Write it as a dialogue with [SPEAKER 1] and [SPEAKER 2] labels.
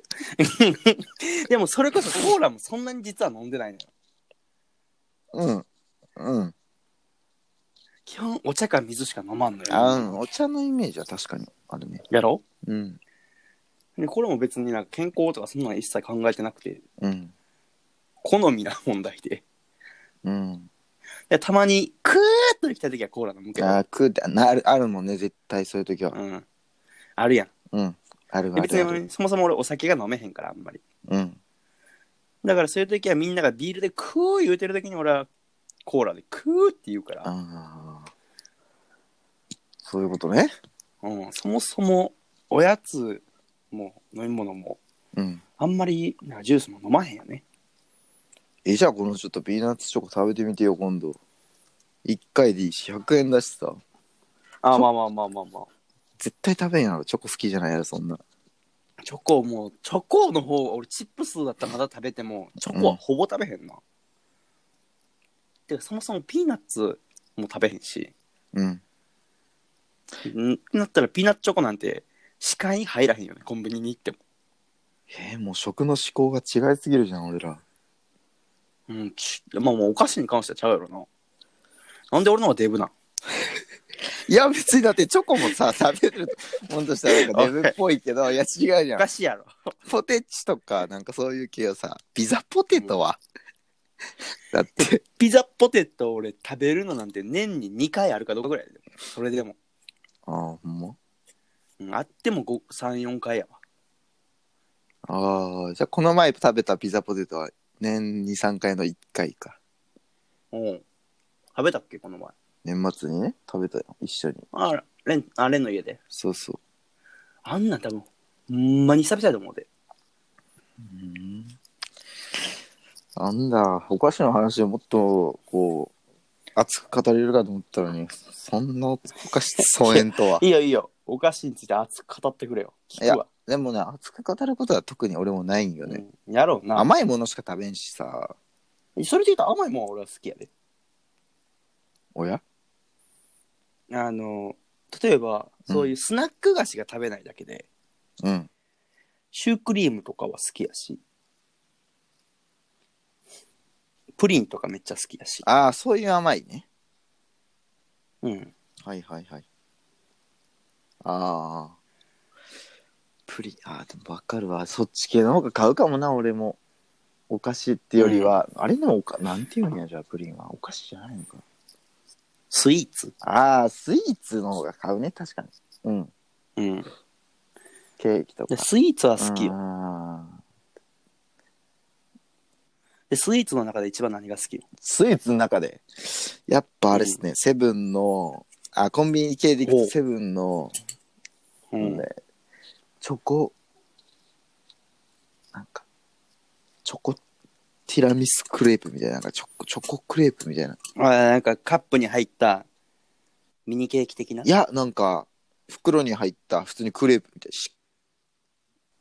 [SPEAKER 1] でもそれこそコーラもそんなに実は飲んでないのよ。
[SPEAKER 2] うん。うん。
[SPEAKER 1] 基本お茶か水しか飲まんのよ。
[SPEAKER 2] あうん。お茶のイメージは確かにあるね。
[SPEAKER 1] やろ
[SPEAKER 2] うん。
[SPEAKER 1] でこれも別になんか健康とかそんなの一切考えてなくて、
[SPEAKER 2] うん。
[SPEAKER 1] 好みな問題で。
[SPEAKER 2] うん。
[SPEAKER 1] でたまに、クーッと行きたい時はコーラ飲むけど、
[SPEAKER 2] あー、食うってなる、あるもんね。絶対そういう時は。
[SPEAKER 1] うん。あるやん。
[SPEAKER 2] うん。ある
[SPEAKER 1] で
[SPEAKER 2] あ
[SPEAKER 1] 別
[SPEAKER 2] るある。
[SPEAKER 1] にそもそも俺お酒が飲めへんから、あんまり。
[SPEAKER 2] うん。
[SPEAKER 1] だからそういう時はみんながビールでクー言うてる時に俺はコーラでクーって言うから、
[SPEAKER 2] ああ。そういうことね。
[SPEAKER 1] うん、そもそもおやつも飲み物も
[SPEAKER 2] うん。
[SPEAKER 1] あんまりなんかジュースも飲まへんよね。
[SPEAKER 2] え、じゃあこのちょっとピーナッツチョコ食べてみてよ、今度。1回でいいし、100円だしさ。
[SPEAKER 1] あまあまあまあまあま
[SPEAKER 2] 絶対食べんやろ。チョコ好きじゃないやろ、そんな。
[SPEAKER 1] あ。チョコもう、チョコの方、俺チップスだったらまだ食べても、チョコはほぼ食べへんな。てかそもそもピーナッツも食べへんし、
[SPEAKER 2] うん。
[SPEAKER 1] んなったらピーナッツチョコなんて視界に入らへんよね、コンビニに行っても。
[SPEAKER 2] えーもう食の思考が違いすぎるじゃん、俺ら。
[SPEAKER 1] うん、ちまあもうお菓子に関してはちゃうやろな。なんで俺の方がデブなん
[SPEAKER 2] いや、別にだってチョコも さ、食べるもんとしたらなんかデブっぽいけど、いや、違うじ
[SPEAKER 1] お
[SPEAKER 2] ゃん
[SPEAKER 1] か。しいやろ。
[SPEAKER 2] ポテチとか、なんかそういう系をさ、ピザポテトは。 だって、
[SPEAKER 1] ピザポテト俺食べるのなんて年に2回あるかどうかぐらいだよ。それでも。
[SPEAKER 2] ああ、ほんま。
[SPEAKER 1] うん、あっても5 3、4回やわ。
[SPEAKER 2] ああ、じゃあこの前食べたピザポテトは年2、3回の1回か。
[SPEAKER 1] うん。食べたっけ、この前。
[SPEAKER 2] 年末にね、食べたよ、一緒に。
[SPEAKER 1] あ、レン、あ、レンの家で。
[SPEAKER 2] そうそう。
[SPEAKER 1] あんなん多分、ほんまに久々やと思うで。
[SPEAKER 2] うんなんだ、お菓子の話をもっと、こう、熱く語れるかと思ったのに、そんなお菓子疎遠と は。
[SPEAKER 1] いいよいいよ。お菓子について熱く語ってくれよ。聞くわ。
[SPEAKER 2] でもね、熱く語ることは特に俺もないんよね。
[SPEAKER 1] うんやろうな。
[SPEAKER 2] 甘いものしか食べんしさ、
[SPEAKER 1] それで言うと甘いもんは俺は好きやで。
[SPEAKER 2] おや
[SPEAKER 1] あの、例えば、
[SPEAKER 2] うん
[SPEAKER 1] そういうスナック菓子が食べないだけで、
[SPEAKER 2] うん。
[SPEAKER 1] シュークリームとかは好きやし、プリンとかめっちゃ好きやし。
[SPEAKER 2] ああ、そういう甘いね。
[SPEAKER 1] うん。
[SPEAKER 2] はいはいはい。ああ。プリン、ああ、でもわかるわ。そっち系の方が買うかもな、俺も。お菓子ってよりは、あれのおか、なんていうんや、じゃあプリンは。お菓子じゃないのか。
[SPEAKER 1] スイーツ
[SPEAKER 2] ああ、スイーツの方が買うね、確かに。うん。
[SPEAKER 1] うん。
[SPEAKER 2] ケーキとか
[SPEAKER 1] で。スイーツは好きよ。
[SPEAKER 2] よ。
[SPEAKER 1] で、スイーツの中で一番何が好きよ
[SPEAKER 2] スイーツの中で。やっぱあれですね、セブンの、あ、コンビニ系で行く
[SPEAKER 1] お
[SPEAKER 2] とセブンの、
[SPEAKER 1] う
[SPEAKER 2] ねチョコ、なんか、チョコティラミスクレープみたいな、なんかチョコ、チョコクレープみたいな。
[SPEAKER 1] あーなんかカップに入ったミニケーキ的ない
[SPEAKER 2] や、なんか、袋に入った普通にクレープみたいなし、